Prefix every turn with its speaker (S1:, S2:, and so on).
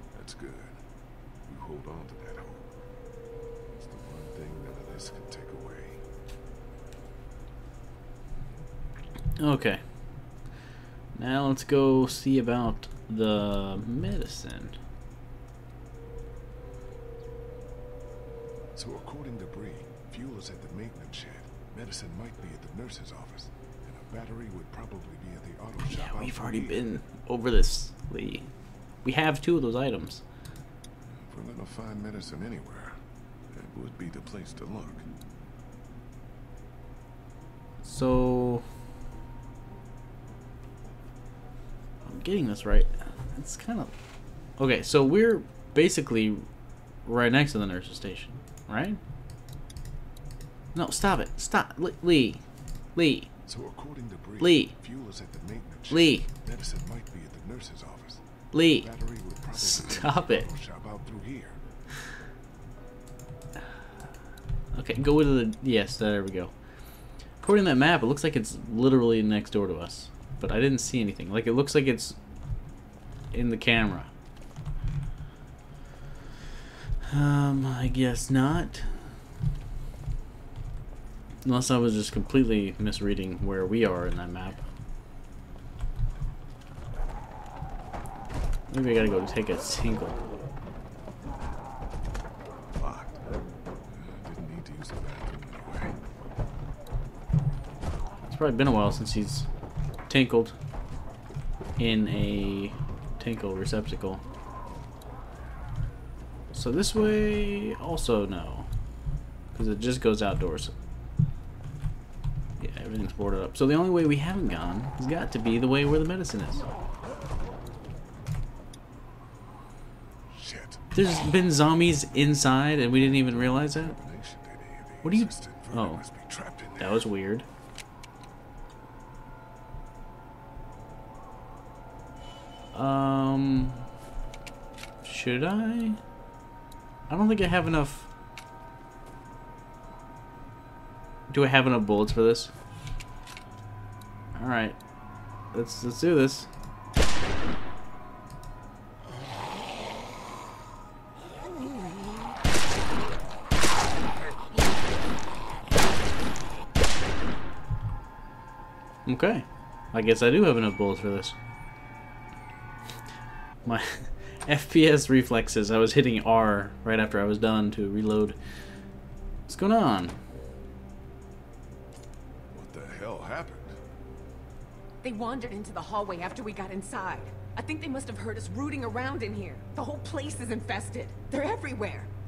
S1: That's good. You hold on to that hope. It's the one thing none of this can take away.
S2: Okay. Now let's go see about the medicine.
S1: So according to Brie, fuel is at the maintenance shed. Medicine might be at the nurse's office. And a battery would probably be at the auto shop.
S2: Yeah, we've already been over this, Lee. We have two of those items.
S1: If we're gonna find medicine anywhere, that would be the place to look.
S2: So I'm getting this right. It's kind of okay. So we're basically right next to the nurse's station, right? No, stop it! Stop, Lee. Lee, Lee.
S1: So according to
S2: Lee.
S1: fuel is at the maintenance.
S2: Lee.
S1: Medicine might be at the nurse's office.
S2: Lee.
S1: Battery would probably
S2: Stop it.
S1: at the auto shop out through here.
S2: Okay, go to the yes. There we go. According to that map, it looks like it's literally next door to us, but I didn't see anything. Like it looks like it's in the camera. Um, I guess not. Unless I was just completely misreading where we are in that map. Maybe I gotta go take a tinkle.
S1: Locked. Didn't need to use the bathroom anyway.
S2: It's probably been a while since he's tinkled in a tinkle receptacle. So this way, also no. Because it just goes outdoors. Yeah, everything's boarded up. So the only way we haven't gone has got to be the way where the medicine is.
S1: Shit.
S2: There's been zombies inside and we didn't even realize that?
S1: Combination that any of the
S2: What do you- oh.
S1: must be trapped in there.
S2: That was weird. Um, should I? I don't think I have enough. Do I have enough bullets for this? All right, let's let's do this. Okay. I guess I do have enough bullets for this. My FPS reflexes. I was hitting R right after I was done to reload. What's going on?
S1: What the hell happened?
S3: They wandered into the hallway after we got inside. I think they must have heard us rooting around in here. The whole place is infested. They're everywhere.